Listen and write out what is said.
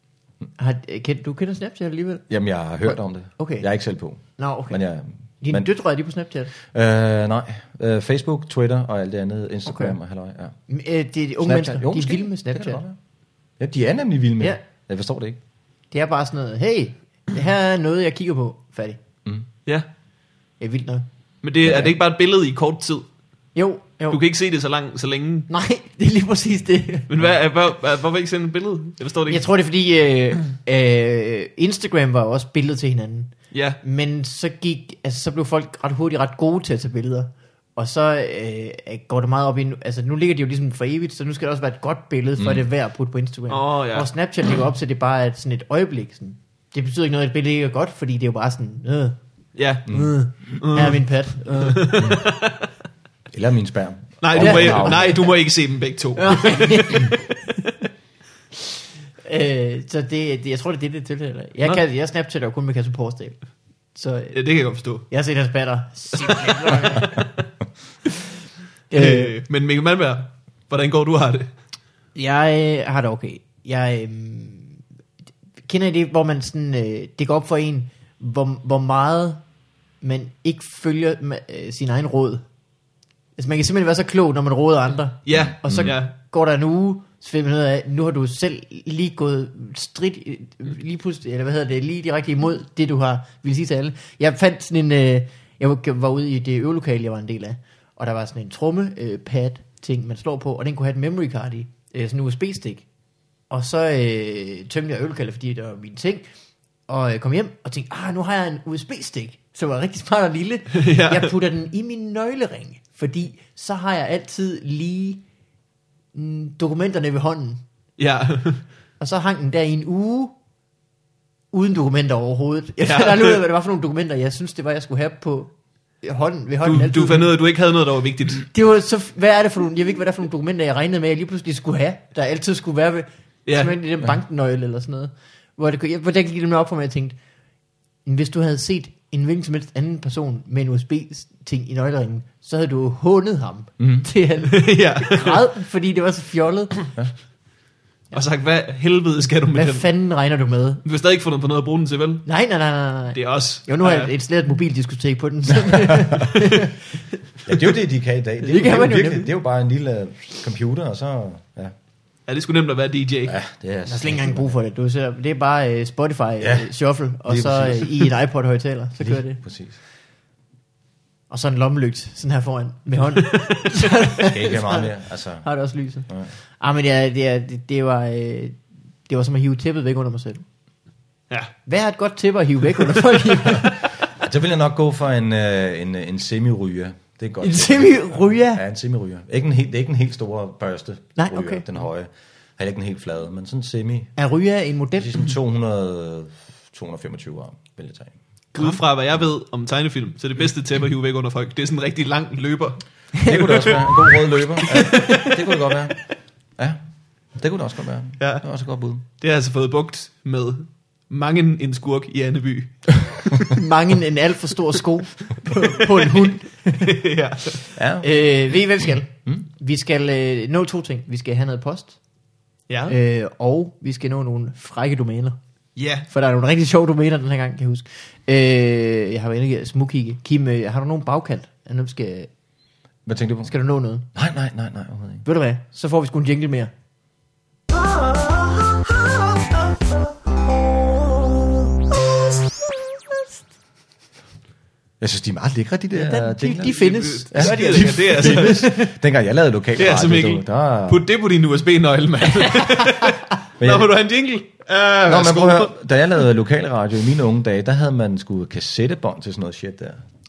Har, øh, kan, du kender Snapchat alligevel? Jamen, jeg har hørt om det. Okay. Jeg er ikke selv på. Nå, okay. Men jeg... Dine men, døtre er lige på Snapchat. øh, nej. Øh, Facebook, Twitter og alt det andet. Instagram Okay. og halløj. Ja. Mm, øh, Det er de unge mennesker, de er måske. vilde med Det kan det Snapchat. godt være. Ja, de er nemlig vilde med Ja. det. Jeg forstår det ikke. Det er bare sådan noget, hey, det her er noget, jeg kigger på. Færdig. Ja, Det er vildt nok. men det, er det ikke bare et billede i kort tid? Jo, jo. Du kan ikke se det så, lang, så længe. Nej, det er lige præcis det. Men hvad, hvad, hvad, hvorfor ikke sende et billede? Jeg forstår det ikke. Jeg tror, det er fordi, øh, øh, Instagram var jo også billeder til hinanden. Ja, Men så, gik, altså, så blev folk ret hurtigt ret gode til at tage billeder. Og så øh, går det meget op i, nu- altså nu ligger det jo ligesom for evigt, så nu skal der også være et godt billede, for mm. det er værd at putte på Instagram. Åh, ja. Og Snapchat ligger op til, at det bare er sådan et øjeblik. Sådan. Det betyder ikke noget, at et billede ikke er godt, fordi det er jo bare sådan, øh, ja. øh, Mm. her er min pat. Øh. Eller min sperm. Nej, Og du, må, mit ikke- navn. nej, du må ikke se dem begge to. øh, så det, det, jeg tror, det er det, det tilfælde. Jeg, Nå. kan, jeg Snapchatter jo kun med Kasper Porsdal. Så øh, Ja, det kan jeg godt forstå. jeg har set hans batter. øh, Øh. Men Mikkel Malmberg, hvordan går du har det? Jeg øh, har det okay. Jeg øh, kender I det, hvor man sådan, øh, det går op for en, hvor, hvor meget man ikke følger ma- øh, sin egen råd. Altså man kan simpelthen være så klog, når man råder andre. Ja, Og så ja. går der en uge, så finder man ud af, nu har du selv lige gået stridt, øh, lige pludselig, eller hvad hedder det, lige direkte imod det, du har ville sige til alle. Jeg fandt sådan en, øh, jeg var- var ude i det øvelokale, jeg var en del af, og der var sådan en tromme øh, pad ting, man slår på, og den kunne have et memory card i, øh, sådan en USB-stik. Og så øh, tømte jeg ølkaldet, fordi det var mine ting. Og øh, kom hjem og tænkte, ah, nu har jeg en USB-stik, som var rigtig smart og lille. Ja. ja. Jeg putter den i min nøglering, fordi så har jeg altid lige mm, dokumenterne ved hånden. Ja, Og så hang den der i en uge, uden dokumenter overhovedet. Jeg Ja. ja. fandt aldrig ud af, hvad det var for nogle dokumenter, jeg synes, det var, jeg skulle have på hånden, ved hånden. du, altid. du fandt ud af, at du ikke havde noget, der var vigtigt. Det var så, hvad er det for nogle, jeg ved ikke, hvad det er for nogle dokumenter, jeg regnede med, jeg lige pludselig skulle have, der altid skulle være ved, Ja. ja. simpelthen i den banknøgle eller sådan noget. Hvor det, kunne- jeg, hvor der gik det mig op for mig, jeg tænkte, "Men hvis du havde set en hvilken som helst anden person med en USB-ting i nøgleringen, så havde du jo hånet ham mm. Mhm. til han ja. græd, fordi det var så fjollet. Og sagt, hvad helvede skal du med Hvad den? fanden regner du med? Du har stadig ikke fundet på noget at bruge den til, vel? Nej, nej, nej, nej, nej. Det er også... Jo, nu har jeg Ja. et slet mobildiskotek på den. Ja, det er jo det, de kan i dag. Det, er Det kan jo, man det, er jo jo virkelig, nemlig. det er jo bare en lille øh, computer, og så... Ja, Ja, det skulle nemt at være DJ. ja det er... Der er slet ikke engang brug for det. Du ser, det er bare uh, Spotify Ja. ja. Shuffle, og Lige så præcis. uh, i en iPod-højtaler, så kører det. Præcis. Og så en lommelygt, sådan her foran, med hånden. Det skal ikke have meget mere. Altså, Har det også lyset. Ja. Ah, men ja, det, er- det, det, var, øh, det var som at hive tæppet væk under mig selv. Ja. Hvad er et godt tæppe at hive væk under folk? så vil jeg nok gå for en, øh, en, øh, en semi-ryger. Det er godt. en semi-ryger. Ja, en semi-ryger. Ikke en helt, det er ikke en helt stor børste. Nej, ryger, okay. Den høje. Heller ikke en helt flade, men sådan en semi. Er ryger en Det model? er sådan 200, 225 gram, vil jeg tage. Ud fra hvad jeg ved om tegnefilm, så er det bedste tæppe at hive væk under folk, det er sådan en rigtig lang løber. Det kunne det også være. En god rød løber. Ja, det kunne det godt være. Ja, det kunne det også godt være. Ja. Det var også et godt bud. Det har altså fået bugt med mange en skurk i Anneby. Mange en alt for stor sko på, på en hund. ja. Ja, Øh, ved I, hvad vi skal? Hmm? Vi skal øh, nå to ting. Vi skal have noget post, ja. øh, og vi skal nå nogle frække domæner. Ja. For der er nogle rigtig sjove domæner den her gang, kan jeg huske. Øh, jeg har været inde og smugkigge. Kim, øh, har du nogen bagkant? Er du Skal, Hvad tænkte du på? skal du nå noget? Nej, nej, nej, nej, overhovedet ikke. Ved du hvad? Så får vi sgu en jingle mere. Jeg synes, de er meget lækre, de der Ja, den, de, jingler. de findes. Ja, det, er, det, er, altså, Dengang jeg lavede lokal det er altså radio, Mikkel. du, der... Put det på din USB-nøgle, mand. Ah. Men Nå, jeg- må du have en jingle? Uh, Nå, men prøv at høre, da jeg lavede lokalradio i mine unge dage, der havde man sgu kassettebånd til sådan noget shit der.